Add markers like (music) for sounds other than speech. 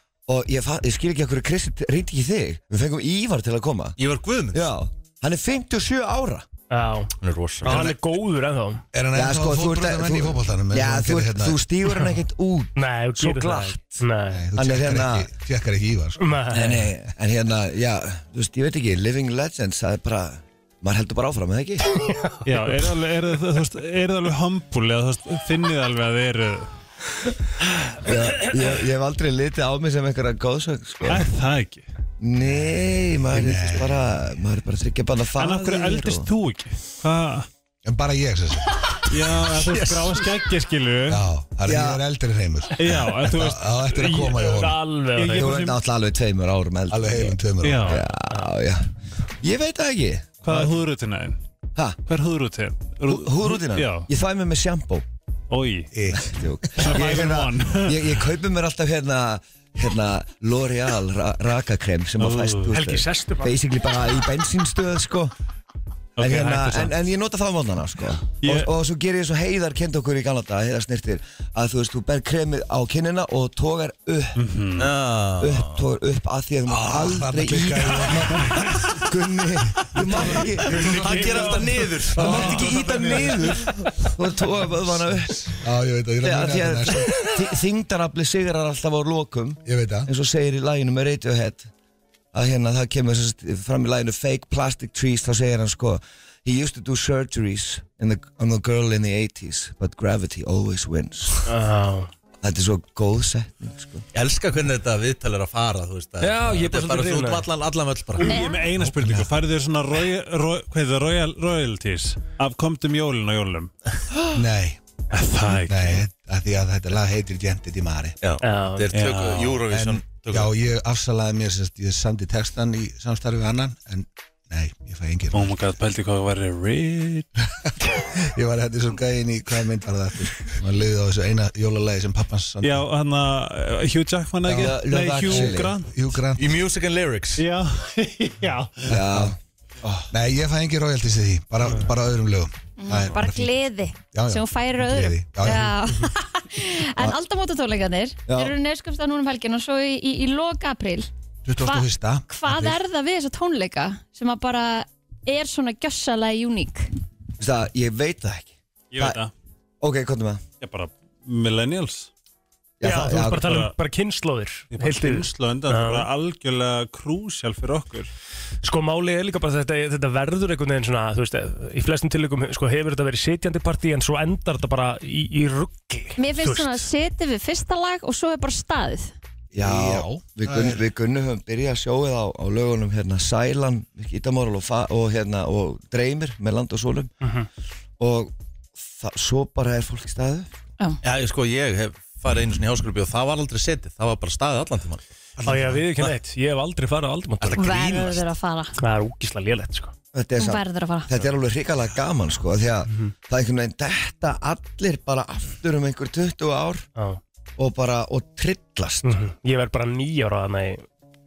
og ég, fa- ég skil ekki okkur Kristi reyndi ekki þig. Við fengum Ívar til að koma. Ég var guðmund Já, hann er 57 ára. Já, Hann er rosa hann er góður ennþá Er hann Já, ennþá sko, að þú ert- fótbröðum enn í þú- fótboltanum? Já, eða hann þú, gerir hérna. þú stígur hann ekkert út Nei, þú Svo gerir það glatt. ekki. Nei, Þú hann er tjekkar hérna- ekki- Tjekkar ekki ívar, sko nei Nei, nei, en hérna, já, þú veist, ég veit ekki, Living Legends, það er bara, maður heldur bara áfram, (laughs) eða ekki? (laughs) Já, er það alveg, er það, þú veist, er það alveg humble eða þú veist, finnið alveg að þið eru Ég, ég, ég hef aldrei litið á mig sem einhverja góðsögn, sko. Er það ekki? Nei, maður er þess bara, maður er bara þryggja banna faðir. En af hverju eldist og- þú ekki? Hvað? En bara ég, sem sagt (laughs) Já, að þú veist, gráða skeggja skilju Já, það er Já. ég er eldri hreimur Já, að þú veist Það á eftir að koma í Ég er honum Alveg á Ég- hreinu. Þú ert náttúrulega hérna alveg tveimur árum eldri. Alveg heilum tveimur Já, árum. Já, já. Ég veit það ekki. hvað er húðrutina þinn? Hæ? Hvað er húðrutin? Húrútina? Já, Ég þvæmi mig með sjampó. oi Í, (laughs) Djók. Svona Ég, hérna- five in one. (laughs) ég, ég kaupi mér alltaf hérna hérna L'Oreal ra rakakrem sem að fæst þú veist, Helgi, sestu bara. basically bara í bensínstöð sko Ok, en, hérna, hættu en, samt. en ég nota það á mótnana sko. Ég- og, og svo ger ég svo heiðar kend okkur í galanda, heiðar snirtir að þú veist, þú ber kremið á kinnina og tógar upp, upp tógar upp að því að þú mátt Þarna aldrei klikkaði í ég Gunni, þú mátt ekki Hann ger alltaf niður þú mátt ekki íta niður þú tógar vöðvana upp Já, ég veit að ég er Já, að því muna þetta að næst þi- þyngdarafli sigrar alltaf á lokum Ég veit að eins og segir í læginu með Radiohead að hérna það kemur sest, fram í læginu Fake Plastic Trees þá segir hann sko He used to do surgeries in the, on the girl in the 80s but gravity always wins Já. Þetta er svo góð setning sko Ég elska hvernig þetta viðtal er að fara þú veist, að- Já, ég er bara Þetta svolítið bara þú hrifinn af allan, allan völl bara Ég er með eina spurningu, færðu þér svona roy, roy, hvað heitir það, royal, royalties af komdum jólin á (laughs) jólum? Nei, Það ekki nei, að því að þetta lag heitir Gentit í Mari Já, Já. þetta er tökur Eurovision En, já, ég afsalaði mér sérst, ég samdi textan í samstarfi við annan En, nei, ég fæ engin Oh my god, pældi hvað það væri rich Ég var hætti svo gæðin í hvað mynd var það aftur Man liði á þessu eina jólalagi sem pappans samdi. Já, hann að eh, Hugh Jackman ekki? Já, Nei, Love Hugh Actually. Grant Hugh Grant Í Music and Lyrics Já, (laughs) já Já, Mm. Nei, ég fæ engin royalties í því, bara, bara öðrum lögum Það er Mm, bara fínt. gleði Já, já. sem hún færir öðrum Gleði, já, já. (laughs) en aldamótatóleikanir Já. þeir eru nefskapsta núna um helgin og svo í, í, í lok april 21. hvað er það við þessa tónleika sem að bara er svona gjössalega uník þú veist það, ég veit það ekki Ég veit það Ok, komdu með það Ég bara, millennials Já, það- þú ert bara að tala bara- um bara kynnslóðir Ég bara Heilt yfir kynslu undan, það Já. er bara algjörlega krúsjál fyrir okkur Sko máli er líka bara þetta, þetta verður einhvern veginn svona, þú veist, í flestum tillegum sko, hefur þetta verið sitjandi partí en svo endar þetta bara í, í ruggli mér finnst svona að setja við fyrsta lag og svo er bara staðið Já, Já, við, það gunn, er- við Gunni höfum byrjað að sjóið á, á lögunum hérna Sælan, Ítamorl og, Fa- og, hérna, og Dreymir með land og sólum Mhm. og það, svo bara er fólk í staðu Já, ég, sko, ég hef farið einu svona í háskólubi og það var aldrei setið, það var bara staðið allan tímann Á ég að við ekki neitt, ég hef aldrei farið á aldamótt Þetta Hún grínast verður að fara Það er úkislega lélegt sko Þetta Ah. er, Hún samt, verður að fara þetta er alveg hrikalega gaman sko því að Mhm. það er einhvern veginn detta allir bara aftur um einhver 20 ár Já. Mhm. og bara og trillast Ég verð bara nýjára þannig